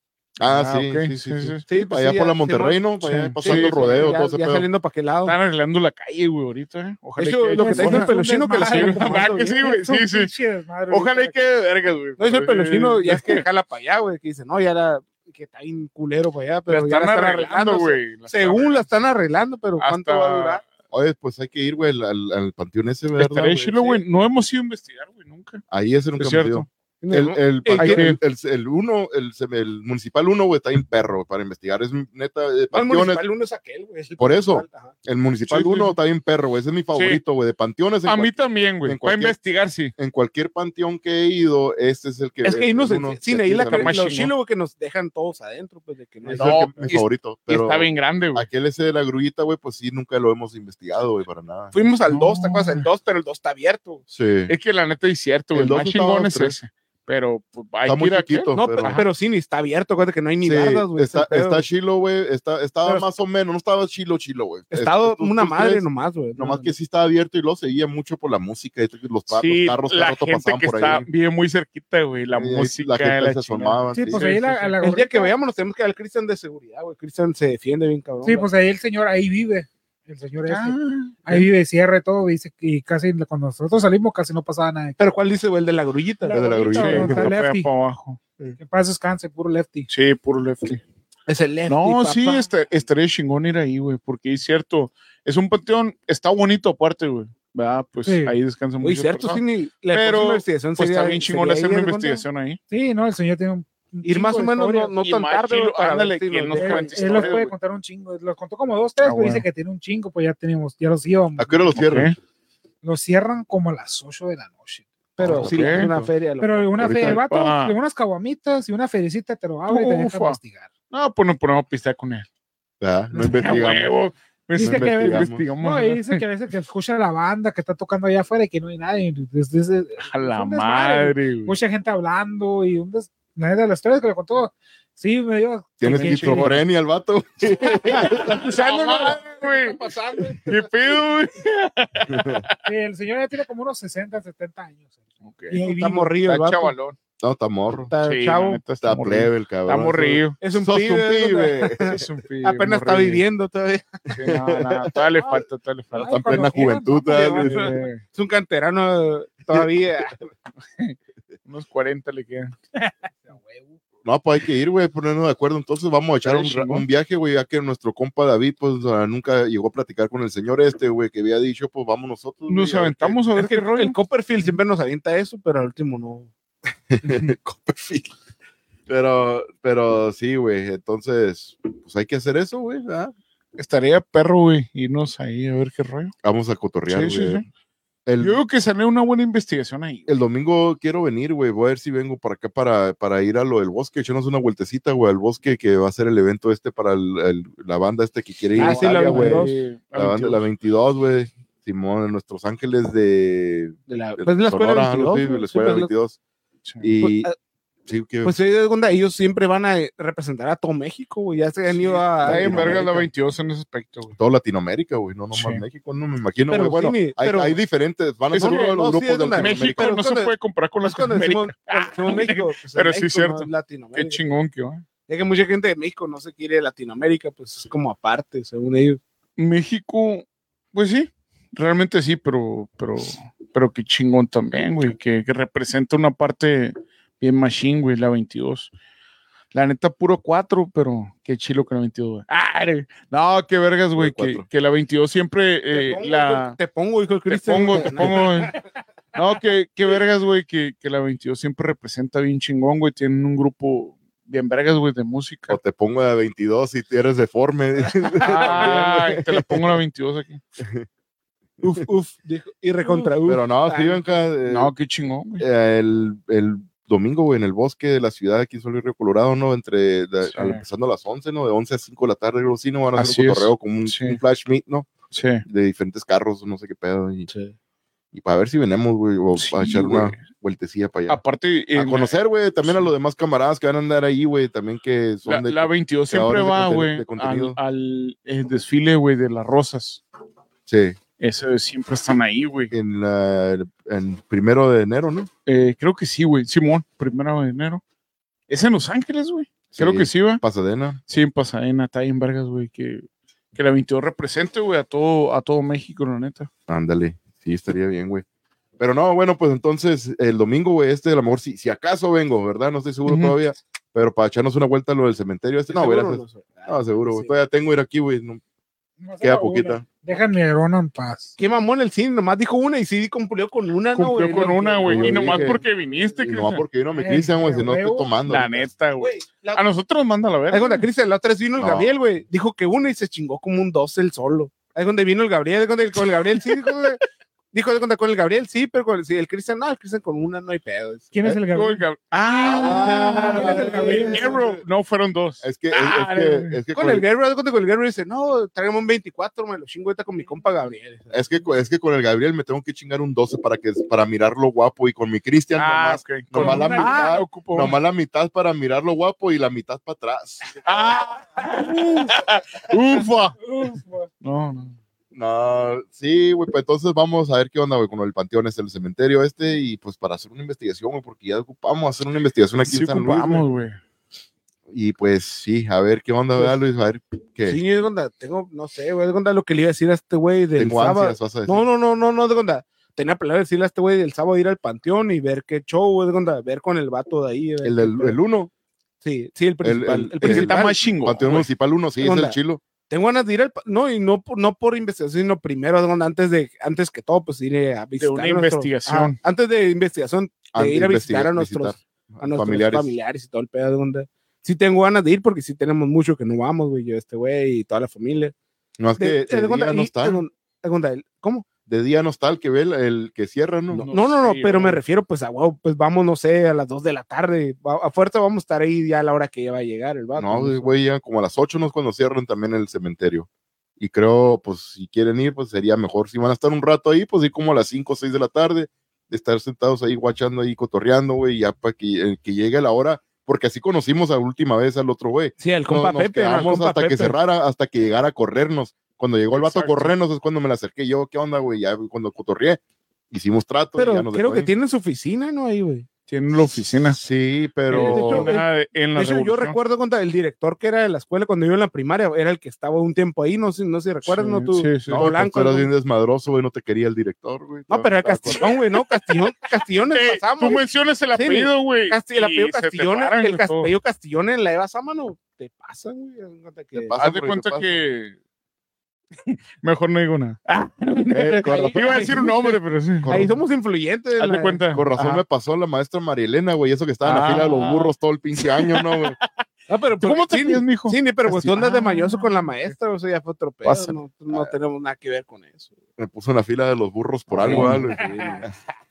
Ah, Ah, sí, ok, sí, sí, sí. Sí, Para allá por la Monterrey, Monterrey ¿no? Para allá Sí. pasando Sí, el rodeo, ya, todo ese ya pedo. saliendo para qué lado. Están arreglando la calle, güey, ahorita, ¿eh? Ojalá Eso que es lo que haya te dice el forma. peluchino que la Sí, desmadre, sigue güey, como ¿verdad tomando, que güey. sí, güey, Es un sí, sí. pinche desmadre, Ojalá güey. y que vergas, güey. No dice el porque- peluchino, ya es que jala para allá, güey, que dice, no, ya era, que está bien culero para allá, La pero ya están la están arreglando, güey. La están- Según la están arreglando, pero ¿cuánto Hasta- va a durar? Oye, pues hay que ir, güey, al, al- al panteón ese, ¿verdad? Estaría güey? chilo, güey. No hemos ido a investigar, güey, nunca. Ahí ese nunca Es me ha sido. cierto. El, el, Ey, panteón, que- el, el- el uno, el, se- el municipal uno, güey, está bien perro para investigar. Es neta, Ah, eh, No, el panteones. municipal uno es aquel, güey. es el Por eso. principal, ajá. El municipal Sí, sí, uno sí. está bien perro, güey. Ese es mi favorito, güey, de panteones. En, A cual- mí también, en güey. Para cualquier- investigar, sí. en cualquier panteón que he ido, este es el que. Es que ahí el nos, uno sin de ahí aquí se la también. cabeza, llama. más los chingón. chilos que nos dejan todos adentro, pues de que no hay- Es No, el que- mi y- favorito. Y Pero está bien grande, güey. aquel ese de la grullita, güey, pues sí, nunca lo hemos investigado, güey, para nada. Fuimos al 2, ¿te No. acuerdas? El 2, pero el 2 está abierto. Sí. Es que la neta es cierto, güey. El El dos más estaba chingón es tres. ese. Pero pues, hay Está que muy ir a aquel. chiquito, No, pero. pero, pero sí, ni está abierto, acuérdate que no hay ni bardas, güey. está, ese pedo. está chilo, güey. Está, estaba Pero- más o menos, no estaba chilo, chilo, güey. Estaba Estos- una estos madre tres, nomás, güey. Nomás que sí estaba abierto y lo seguía mucho por la música. y Los, pa- Sí, los carros la rato gente pasaban que por está ahí. bien muy cerquita, güey. La Sí, ahí música, gente la se chingada. asomaba. Sí, sí. pues Sí, ahí sí, la, sí. a la El día que gorrita- vayamos nos tenemos que dar al Cristian de seguridad, güey. Cristian se defiende bien, cabrón. Sí, güey. pues ahí el señor, ahí vive. El señor ese. Ah. Ahí vive, cierra y todo. Dice, y casi cuando nosotros salimos, casi no pasaba nada. Pero ¿cuál dice, güey? El de la grullita. La- de gorrita, grulla. Sí, no, donde está está lefty. para abajo. Que paz descanse, puro lefty. Sí, puro lefty. Es el lefty, No, papá. sí, este, estaría chingón ir ahí, güey, porque es cierto, es un panteón, está bonito aparte, güey. ¿Verdad? Pues Sí. ahí descansa Muy mucho. cierto, sí, ni la Pero, próxima investigación Pues está sería- bien chingón hacer sería una ir, ¿no? investigación ahí. Sí, no, el señor tiene un. un Ir más o chingo de menos, no, historias. no Y tan más tarde, güey, chilo, para ándale, ver si que nos nos dejan. Él, cuenta él nos puede historias, contar un chingo, los contó como dos, tres, Ah, pero dice bueno. que tiene un chingo, pues ya tenemos, ya los íbamos. ¿A qué hora los cierran? Ok. Los cierran como a las 8 de la noche. Pero Ok. sí, es una feria. lo- Pero una Ahorita fe, el el vato, pa- de unas caguamitas y una ferecita te lo abre y te deja Ufa. investigar. No, pues nos ponemos a pistear con él. Ah, No A investigamos. huevo. Pues, Dice que- investigamos. No, y dice que a veces que escucha la banda que está tocando allá afuera y que no hay nadie. Desde, desde- A la un desmadre, madre, güey. mucha gente hablando y un des- la neta, las historias que le contó, sí, me dio. Tienes que esquizofrenia el vato. Usando, no, güey. ¿Qué pedo, güey? El señor ya tiene como unos 60, 70 años. Okay. Está morrido el Está vato. chavalón. No, está morro. Está Sí, la chavo. neta, Está morrido. plebe el cabrón. Está morrido. Es un Sos pibe. ¿no? pibe. Es un pibe, Apenas está morrillo. viviendo todavía. Sí, no, no, todavía le falta, todavía le Está falta. en plena cuando quieras, juventud. papá, ¿verdad? llévame. Eh, Es un canterano todavía. Unos 40 le quedan. No, pues hay que ir, güey, ponernos de acuerdo. Entonces vamos a echar un, Estaría ra- un chingón. viaje, güey, ya que nuestro compa David, pues ah, nunca llegó a platicar con el señor este, güey, que había dicho, pues vamos nosotros. güey, Nos a ver aventamos a ver Es que qué rollo. el Copperfield siempre nos avienta eso, pero al último no. qué- Copperfield. Pero, pero sí, güey, entonces, pues hay que hacer eso, güey, ¿verdad? Estaría perro, güey, irnos ahí a ver qué rollo. Vamos a cotorrear, Sí, güey. sí, sí. El, Yo creo que salió una buena investigación ahí. el domingo quiero venir, güey. Voy a ver si vengo para acá para, para ir a lo del bosque. Echarnos una vueltecita, güey, al bosque que va a ser el evento este para el- el- la banda este que quiere ir. Ah, a sí, la Italia, güey. 22. La banda la 22, güey. Simón, en Nuestros Ángeles de. De la, de pues de la escuela Sonora, ¿no? 22, Sí, de güey. la Sí, escuela pues, la- 22. Sí. Y. Pues, sí, que- Pues ellos, onda, ellos siempre van a representar a todo México, güey. Ya se han ido a. está Ahí Ah, en verga la Latinoamérica. 22 en ese aspecto, güey. todo Latinoamérica, güey, no nomás Sí. México, no me imagino, Pero güey. Bueno, sí, mi- hay, pero- hay diferentes, van a Es ser uno que de los no, sí, grupos es de una- Latinoamérica. México Pero no se cuando- puede comparar con las Es cuando decimos, ah, somos México, pues, Pero en sí, México, cierto. no es Qué Latinoamérica. chingón que va. Ya que mucha gente de México no se quiere Latinoamérica, pues es como aparte, según ellos. México, pues sí, realmente sí, pero, pero, pero qué chingón también, güey, que, que representa una parte bien machine, güey, la 22. La neta, puro 4, pero qué chilo que la 22, güey. ¡Ah! No, qué vergas, güey, Puro que, cuatro. que la 22 siempre eh, te, pongo, la... te pongo, hijo de Te Cristo. pongo, te pongo, güey. No, que, que vergas, güey, que, que la 22 siempre representa bien chingón, güey. Tienen un grupo bien vergas, güey, de música. O te pongo a 22 y eres deforme. Ay, te la pongo la 22 aquí. Uf, uf, dijo, y recontra uf. Pero no, sí, venga, eh, No, qué chingón, güey. eh, el, el domingo, güey, en el bosque de la ciudad aquí en Sol y Río Colorado, ¿no? Entre, de- Sí. al- empezando a las 11, ¿no? De 11 a 5 de la tarde, algo así, ¿no? Van a hacer Así un es. correo como un, Sí. un flash meet, ¿no? Sí. De diferentes carros, no sé qué pedo. Y, y para ver si venimos, güey, o Sí, para echar güey. una vueltecilla para allá. Aparte, a en- conocer, güey, también a sí. los demás camaradas que van a andar ahí, güey, también que son la, de... la 22 siempre creadores de va, conten- güey, de al, contenido. al, eh, desfile, güey, de las rosas. sí, Ese siempre están ahí, güey. en, la- en primero de enero, ¿no? Eh, creo que sí, güey. Simón, primero de enero. Es en Los Ángeles, güey. Creo Sí, que sí, va. Pasadena. Sí, en Pasadena, está ahí en Vargas, güey, que, que la 22 represente, güey, a todo, a todo México, la neta. Ándale, sí, estaría bien, güey. Pero no, bueno, pues entonces el domingo, güey, este, a lo mejor, si, si acaso vengo, ¿verdad? No estoy seguro Ujú. todavía, pero para echarnos una vuelta a lo del cementerio este, no, Ah, ¿Seguro verás, o no? no, seguro, güey. Sí. Todavía tengo ir aquí, güey, no- No se queda la una. poquita. Déjame a Verona en paz. Qué mamón el cine, nomás dijo una y sí cumplió con una, ¿no, Cumplió güey? con Lo una, que- güey. güey, Y nomás dije- porque viniste, Y no Cristian. porque vino mi Eh, Cristian, güey, pero si no estoy huevo, tomando. La neta, güey. Ah, Güey, la- A nosotros manda la Ahí verga. donde Cristian, la otra vez vino el No. Gabriel, güey. Dijo que una y se chingó como un 12 el solo. Ahí donde vino el Gabriel, ahí donde con el Gabriel sí. Dijo, güey. dijo ahí donde con el Gabriel sí, pero con el, sí, el Cristian, no, el Cristian con una no hay pedo. ¿Quién es el Gol, Gabriel? Gab- Ah, Ah, el Gabriel. güey. Arrow. No, fueron dos. Es que, es, Ah, es que, es que Con el Guerrero, ahí donde con el Guerrero dice, no, tráigame un 24, me lo chingo ahorita con mi compa Gabriel. Es que, es que con el Gabriel me tengo que chingar un 12 para, que, para mirarlo guapo y con mi Cristian Ah, nomás, ok. nomás la Con- mitad, Ah, ocupo una. nomás la mitad para mirarlo guapo y la mitad para atrás. Ah, ufa. Uf, pues, güey. Ah. No, no. No, sí, güey, pues entonces vamos a ver qué onda, güey, con el panteón este, el cementerio este y pues para hacer una investigación, güey, porque ya ocupamos hacer una investigación aquí Sí en San Luis. ocupamos, güey. güey. Y pues sí, a ver qué onda, ¿verdad, Luis? A ver qué. Pues, Sí, es donde tengo, no sé, güey, es donde lo que le iba a decir a este güey del Tengo sábado. ansias, vas a decir. No, no, no, no, no, de onda. Tenía planeado decirle a este güey del sábado ir al panteón y ver qué show, de onda, ver con el vato de ahí. el ver qué del pedo. el 1, Sí, sí, el principal. el- el- El, Es que está principal. más chingón. Panteón güey. Municipal 1, sí, es Onda. el chilo. Tengo ganas de ir al. pa- No, y no, por- no por investigación, sino primero, de onda, antes de antes que todo, pues ir a visitar. una a nuestro- investigación. ah, antes de investigación, de Antes ir a de visitar a investigar- nuestros, visitar a nuestros familiares. familiares. y todo el pedo, de onda. Sí, tengo ganas de ir porque sí tenemos mucho que no vamos, güey, yo, este güey y toda la familia. No, es que De- de, de- de onda, día no y- está, de onda- de onda, el- ¿Cómo? de día no está el que ve el, el que cierra, ¿no? No. No, no, no, sé, pero me güey. refiero pues a wow, pues vamos, no sé, a las 2 de la tarde. va- A fuerza vamos a estar ahí ya a la hora que ya va a llegar el vato. No, pues, sé. güey, ya como a las 8 no es cuando cierran también el cementerio. Y creo, pues, si quieren ir, pues sería mejor. Si van a estar un rato ahí, pues ir como a las 5 o 6 de la tarde, estar sentados ahí guachando ahí, cotorreando, güey, ya para que, eh, que llegue la hora, porque así conocimos la última vez al otro güey. Sí, el No, compa nos Pepe. ¿no? El quedamos compa hasta que Pepe. cerrara, hasta que llegara a corrernos. Cuando llegó el vato a Exacto. corrernos es cuando me la acerqué yo, ¿qué onda, güey? Ya cuando cotorreé, hicimos trato. y ya Pero nos creo dejó que ahí. tienen su oficina, ¿no? Ahí, güey. Tienen la oficina. Sí, De hecho, pero... eh, Una de- en la De hecho, yo revolución. recuerdo cuando el director que era de la escuela cuando yo en la primaria era el que estaba un tiempo ahí, no sé, no sé si recuerdas, Sí, ¿no? Tú, sí, sí. No, Tú blanco, tú eras ¿no? bien desmadroso, güey, no te quería el director, güey. No, pero era Castillón, güey, no, Castillón, Castillones Eh, pasamos. Tú mencionas el Sí, apellido, güey. Casti- el y apellido se te Castillones, paran, el güey, todo. apellido Castillones en la Eva Sámano, te pasan, güey. cuenta que- Te pasan. Haz de Hombre, cuenta ¿qué pasa? que. Mejor no digo nada. Eh, con razón- Iba a decir un nombre, pero sí. Correcto. Ahí somos influyentes. en Haz de la- cuenta. Con razón Ajá. me pasó la maestra Marielena, güey, eso que estaba en la Ah. fila de los burros todo el pinche año, ¿no, güey? Ah, pero ¿Tú ¿Cómo te sí, llamas, mijo? Sí, ni pero Así. pues tú andas de Ah, mañoso con la maestra, o sea, ya fue otro pedo, Ah. Pásale. no, no tenemos nada que ver con eso. me puso en la fila de los burros por algo. ¿vale?